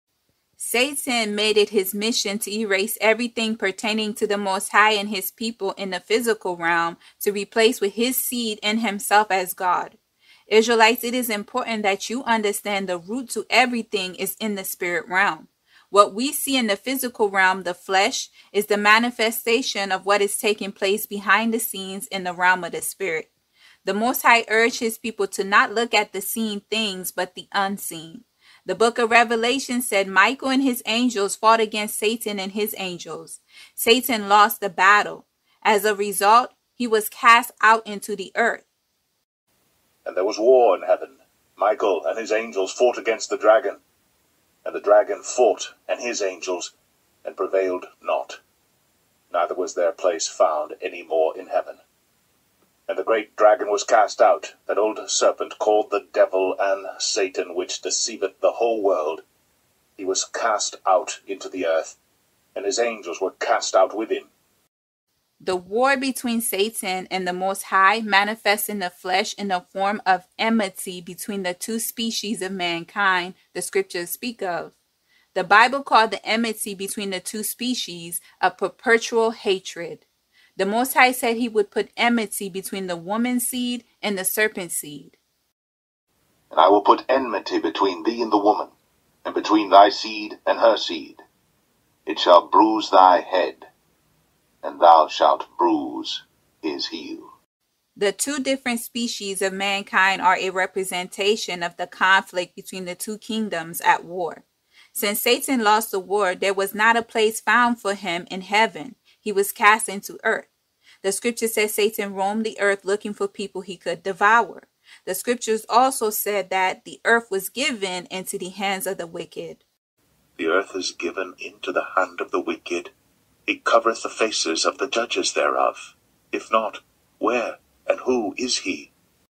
Satan made it his mission to erase everything pertaining to the Most High and his people in the physical realm to replace with his seed and himself as God. Israelites, it is important that you understand the root to everything is in the spirit realm. What we see in the physical realm, the flesh, is the manifestation of what is taking place behind the scenes in the realm of the spirit. The Most High urged his people to not look at the seen things, but the unseen. The book of Revelation said Michael and his angels fought against Satan and his angels. Satan lost the battle. As a result, he was cast out into the earth. And there was war in heaven. Michael and his angels fought against the dragon. And the dragon fought and his angels, and prevailed not. Neither was their place found any more in heaven. Great dragon was cast out, that old serpent called the devil and Satan, which deceiveth the whole world. He was cast out into the earth, and his angels were cast out with him. The war between Satan and the Most High manifests in the flesh in the form of enmity between the two species of mankind the scriptures speak of. The Bible called the enmity between the two species a perpetual hatred. The Most High said he would put enmity between the woman's seed and the serpent's seed. And I will put enmity between thee and the woman, and between thy seed and her seed. It shall bruise thy head, and thou shalt bruise his heel. The two different species of mankind are a representation of the conflict between the two kingdoms at war. Since Satan lost the war, there was not a place found for him in heaven. He was cast into earth. The scripture says Satan roamed the earth looking for people he could devour. The scriptures also said that the earth was given into the hands of the wicked. The earth is given into the hand of the wicked. It covereth the faces of the judges thereof. If not, where and who is he?